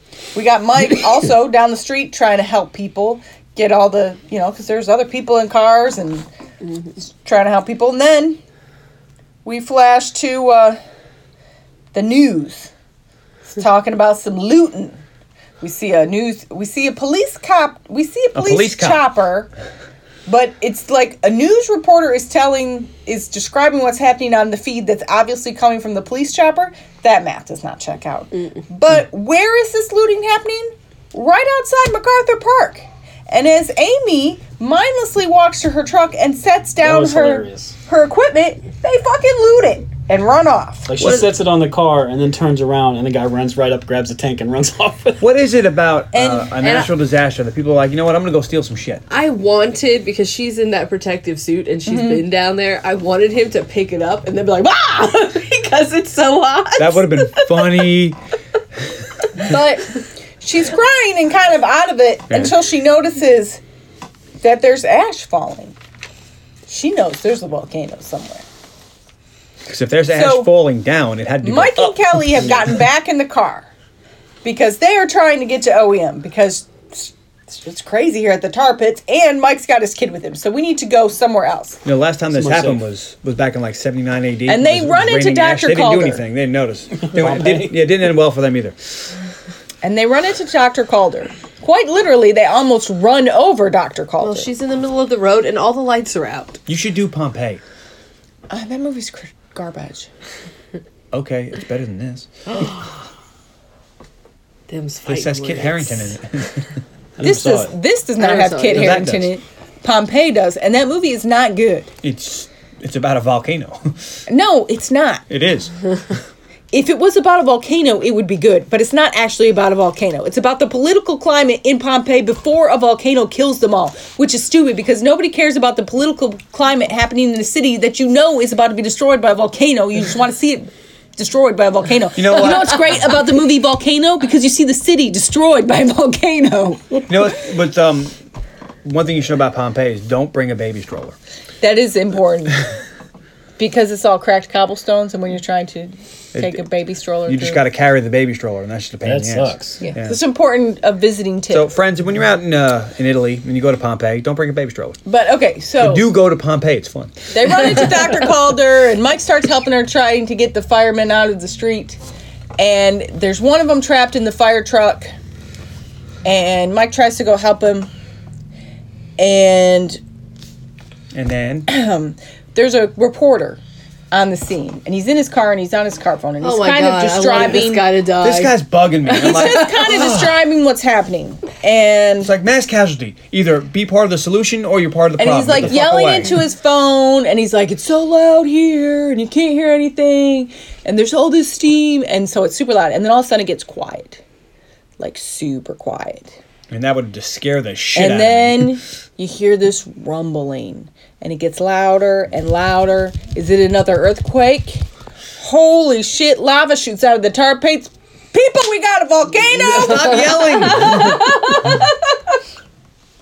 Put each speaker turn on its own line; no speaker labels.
We got Mike also down the street trying to help people get all the, you know, because there's other people in cars and Mm-hmm. trying to help people. And then we flash to uh, the news. It's talking about some looting. We see a news. We see a police cop. We see a police,
police cop.
chopper. But it's like a news reporter is telling, is describing what's happening on the feed that's obviously coming from the police chopper. That math does not check out. But where is this looting happening? Right outside MacArthur Park. And as Amy mindlessly walks to her truck and sets down
was
her
hilarious.
her equipment, they fucking loot it and run off.
Like she sets it on the car and then turns around, and the guy runs right up, grabs a tank, and runs off with it.
What is it about
And-
uh, a natural disaster that people are like, you know what, I'm going to go steal some shit?
I wanted because she's in that protective suit and she's been down there. I wanted him to pick it up and then be like, "Ah!" because it's so hot.
That would have been funny.
But she's crying and kind of out of it until she notices that there's ash falling. She knows there's a volcano somewhere.
Because if there's ash
So-
falling down, it had to go
Mike
"Oh."
and
up.
Kelly have gotten back in the car because they are trying to get to OEM because it's it's crazy here at the tar pits and Mike's got his kid with him. So we need to go somewhere else.
The last time this
Somewhere
happened
safe.
was was back in like 79 AD.
And they
It was
run into
raining ash.
Dr.
They didn't
Calder.
do anything. They didn't notice. They went, did, yeah, it didn't end well for them either.
And they run into Dr. Calder. Quite literally, they almost run over Dr. Calder.
Well, she's in the middle of the road and all the lights are out.
You should do Pompeii.
Uh, that movie's cr- garbage.
Okay, it's better than this.
Them's
This
fighting
has Kit
words.
Harrington in it.
This
saw
does
it.
this does not
never
have
saw it.
Kit
No,
that
Harrington in it. Pompeii does, and that movie is not good.
It's it's about a volcano.
No, it's not.
It is.
if it was about a volcano, it would be good, but it's not actually about a volcano. It's about the political climate in Pompeii before a volcano kills them all, which is stupid because nobody cares about the political climate happening in the city that you know is about to be destroyed by a volcano. You just want to see it destroyed by a volcano. You
know what?
what's great about the movie Volcano? Because you see the city destroyed by a volcano.
You know what? But um, one thing you should know about Pompeii is don't bring a baby stroller.
That is important. Because it's all cracked cobblestones, and when you're trying to take a baby stroller,
You just
through-
got to carry the baby stroller, and that's just a pain
That
in the ass.
sucks.
Yeah.
Yeah.
It's important a visiting tip.
So, friends, when you're out in uh, in Italy and you go to Pompeii, don't bring a baby stroller.
but okay, so
Do go to Pompeii; it's fun.
they run into Dr. Calder, and Mike starts helping her trying to get the firemen out of the street. And there's one of them trapped in the fire truck, and Mike tries to go help him. And
And then
there's a reporter on the scene, and he's in his car and he's on his car phone, and he's
Oh my
kind
god!
of just
I wanted
driving.
this guy to die.
this guy's bugging me. I'm like,
It's kind of describing what's happening, and
it's like mass casualty. Either be part of the solution or you're part of the
and
problem.
he's like
Get the fuck
yelling
away.
into his phone and he's like it's so loud here and you can't hear anything and there's all this steam and so it's super loud and then all of a sudden it gets quiet like super quiet
and that would just scare the shit out
and
of me.
then you hear this rumbling and it gets louder and louder is it another earthquake holy shit lava shoots out of the tar pits people we got a volcano
Stop yelling.